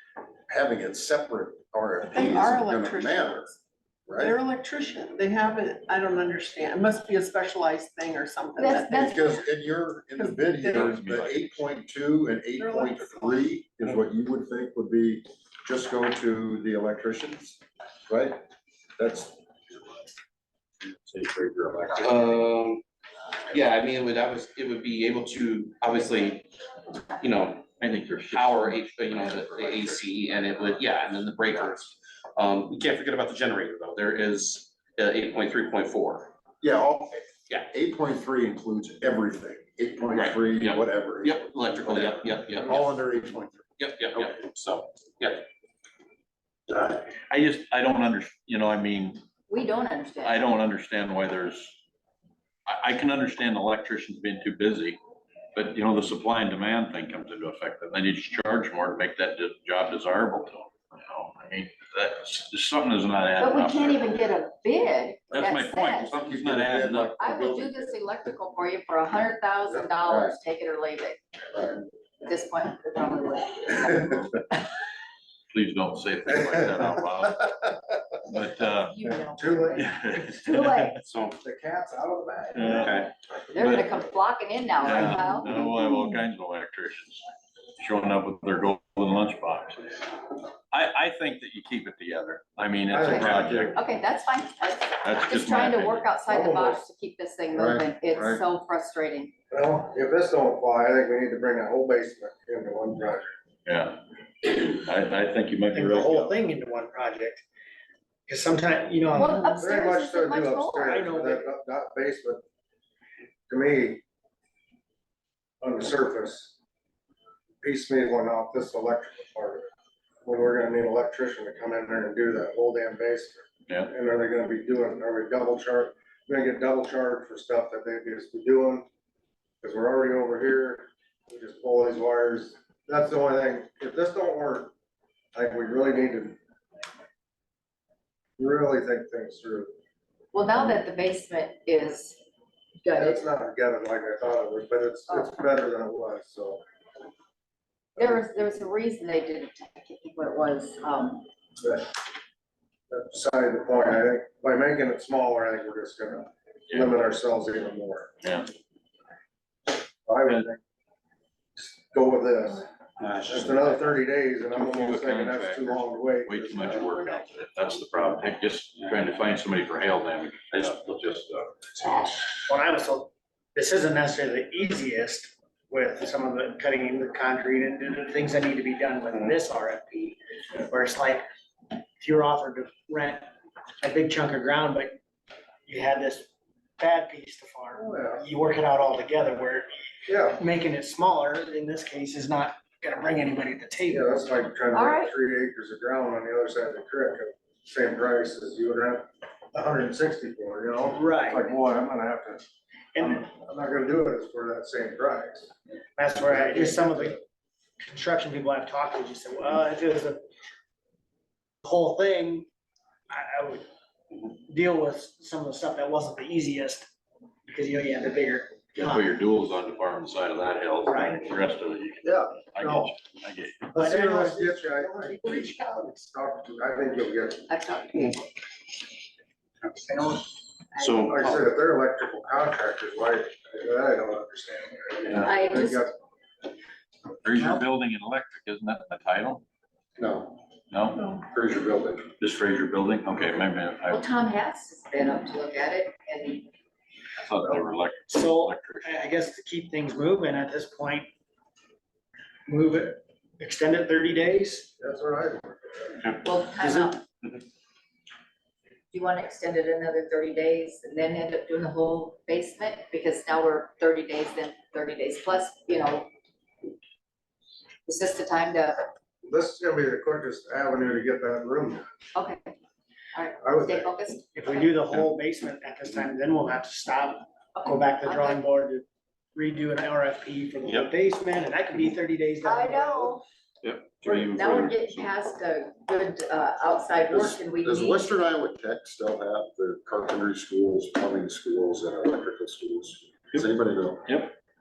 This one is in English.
having it separate RFP They are isn't gonna matter, electricians. They're right? electrician. They have it, I don't understand. It must be a specialized thing or something That's- that they. that's- Because in your, in the bid here, the eight point two and eight They're point three is what you would think would be, just go to the electricians, right? That's. Um, yeah, I mean, it would, I was, it would be able to, obviously, you know, I think you're. power, H- you know, the, the AC and it would, yeah, and then the breakers. Um, you can't forget about the generator though. There is, uh, eight point three point four. Yeah, all. Yeah. Eight point three includes everything, eight point three, Right, yeah. whatever. Yep, electrical, yep, yep, yep, All under eight point three. yep, yep, yep. So, I just, I don't under, you know, I mean, We don't understand. I don't understand why there's, I, I can understand electricians being too busy, but you know, the supply and demand thing comes into effect, and they need to charge more to make that de- job desirable to them, you know, I mean, that's, there's something is not adding But up. we can't there. even get a bid. That's that my point, says, something's not adding up. I will do this electrical for you for a hundred thousand dollars, take it or leave it. At this point, it probably would. please don't say things like that out loud. But, uh, You know, Too late, too late. so, the cat's out of the bag. yeah, okay. They're gonna come flocking in now, right, yeah, Kyle? no, we'll have all kinds of electricians showing up with their golden lunchbox. I, I think that you keep it together. I mean, it's a Okay. project. Okay, that's fine. That's- That's Just just my trying to opinion. work outside the box Almost. to keep this thing Right, moving. It's right. so frustrating. Well, if this don't apply, I think we need to bring that whole basement into one project. Yeah. I, I think you might be and the right. whole thing into one project. Cause sometimes, you know, Well, Very upstairs much isn't so much do more. I upstairs, know, but that, that basement, to me, on the surface, piecemealing off this electrical part, of it, when we're gonna need an electrician to come in there and do that whole damn basement. Yeah. And are they gonna be doing, are we double charged, gonna get double charged for stuff that they just be doing? Cause we're already over here, we just pull these wires, that's the only thing, if this don't work, like, we really need to really think things through. Well, now that the basement is It's gutted, not gutted like I thought it was, but it's, it's Oh. better than it was, so. there was, there was a reason they did it. I can't think what it was. Um, That's beside the point, I think, by making it smaller, I think we're just gonna limit ourselves even more. Yeah. I would think, go with this, Gosh. just another thirty days, and I'm Too few almost thinking that's too long to wait. Way too much work out there. That's the problem. They're Just trying to find somebody for hail damage. That's just, uh, when I was told, this isn't necessarily the easiest with some of the cutting the concrete and doing the things that need to be done with this RFP. Where it's like, if you're offered to rent a big chunk of ground, but you had this bad piece to farm, Yeah, you work it out all together where Yeah, making it smaller in this case is not gonna bring anybody to the yeah, table. that's like trying All to right. get three acres of ground on the other side of the creek, at the same price as you would rent a hundred and sixty for, you know? It's Right, like, boy, I'm gonna have to, and I'm I'm not gonna do it for that same price. That's where I, just some of the construction people I've talked to just said, well, if it was a whole thing, I, I would deal with some of the stuff that wasn't the easiest, because you know, you have the bigger. you put your duels on the far side of that hill. Right. The rest of it, you Yeah. I get No. you. I get you. Let's But see anyway, what else gets you. I think reach out and talk to- I think you'll get, I thought- So, like I said, if they're electrical contractors, why, I don't understand. I They just, got- Fraser Building and Electric, isn't that the title? No, No? here's your building. Just Fraser Building? Okay, maybe I well, Tom Hess has been up to look at it and thought they were electric. so electricians. I, I guess to keep things moving at this point, move it, extend it thirty days. That's all right. Well, time out. Do you want to extend it another thirty days and then end up doing the whole basement? Because now we're thirty days, then thirty days plus, you know. Is this the time to, This is gonna be the quickest avenue to get that room. okay, I would stay think. focused? If we do the whole basement at this time, then we'll have to stop go Okay. back to the Okay. drawing board to redo an RFP for the whole Yep. basement, and that could be thirty days down the I road. know, Three even now we're further. getting past a good uh, outside work and we Does need, Western Iowa Tech still have the carpentry schools, plumbing schools, and electrical schools? Does anybody know? Yep.